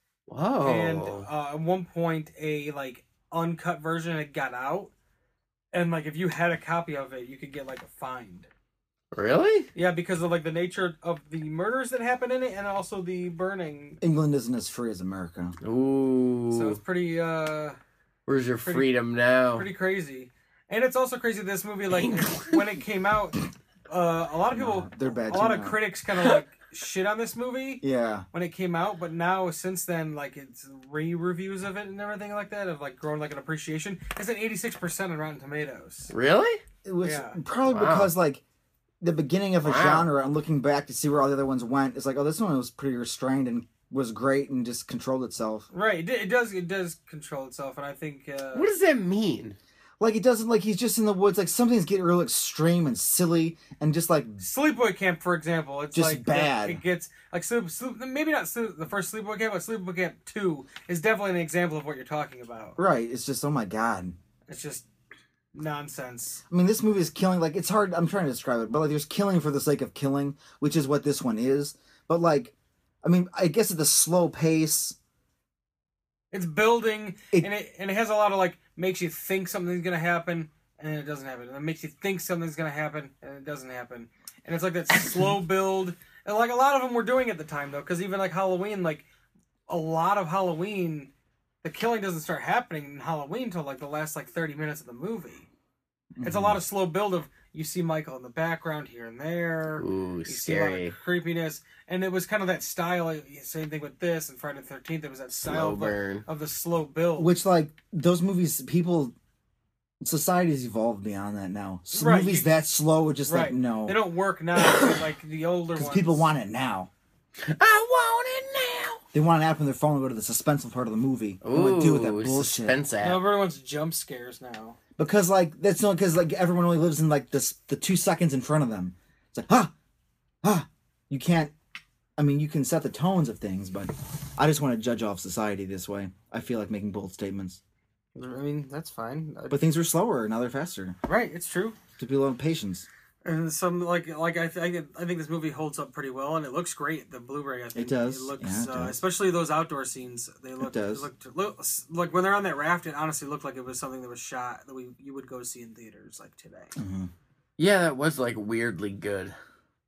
Whoa. and Oh. uh, at one point a like uncut version had got out, and like if you had a copy of it, you could get like a fine. really? Yeah, because of like the nature of the murders that happened in it, and also the burning. England isn't as free as America. Ooh. So it's pretty, uh, Where's your pretty- freedom now? pretty crazy. And it's also crazy this movie, like when it came out, uh, a lot of people, They're bad. a lot too of now. critics, kind of like shit on this movie Yeah. when it came out. But now, since then, like it's re-reviews of it and everything like that have like grown like an appreciation. It's an eighty-six percent on Rotten Tomatoes. really? It was Yeah. probably Wow. because like the beginning of a Wow. genre and looking back to see where all the other ones went, it's like, oh, this one was pretty restrained and was great and just controlled itself. Right? It, it does. It does control itself, and I think. Uh, What does that mean? Like it doesn't like he's just in the woods. Like something's getting real extreme and silly and just like Sleepaway Camp, for example, it's Just like bad. It, it gets like sleep, sleep, maybe not sleep, the first Sleepaway Camp, but Sleepaway Camp Two is definitely an example of what you're talking about. right. It's just oh my god. It's just nonsense. I mean, this movie is killing. Like it's hard. I'm trying to describe it, but like there's killing for the sake of killing, which is what this one is. But like, I mean, I guess at the slow pace. It's building, It- and it and it has a lot of like makes you think something's gonna happen, and it doesn't happen. And it makes you think something's gonna happen, and it doesn't happen. And it's like that slow build, and like a lot of them were doing at the time though, because even like Halloween, like a lot of Halloween, the killing doesn't start happening in Halloween until like the last like thirty minutes of the movie. It's a Mm-hmm. lot of slow build of you see Michael in the background here and there. Ooh, You see a lot of creepiness, and it was kind of that style. like, Same thing with this and Friday the Thirteenth. It was that style Slow of the, burn. of the slow build. Mm-hmm. which like those movies people society's evolved beyond that now so Right, movies you- that slow are just like They no don't work now like the older because ones. people want it now I want they want an app on their phone to go to the suspenseful part of the movie it now. Ooh, do with that bullshit suspense app. Now everyone wants jump scares now. because like that's not because like everyone only lives in like this the two seconds in front of them it's like ah ah you can't i mean you can set the tones of things but i just want to judge off society this way i feel like making bold statements I mean, that's fine. Uh, but things are slower now they're faster right, it's true. to be a little patience And some like like I think I think this movie holds up pretty well, and it looks great. The Blu-ray, I think does. It looks Yeah, it Uh, does. especially those outdoor scenes. They look does. looked looks like when they're on that raft. It honestly looked like it was something that was shot that we you would go see in theaters like today. Yeah, that was like weirdly good.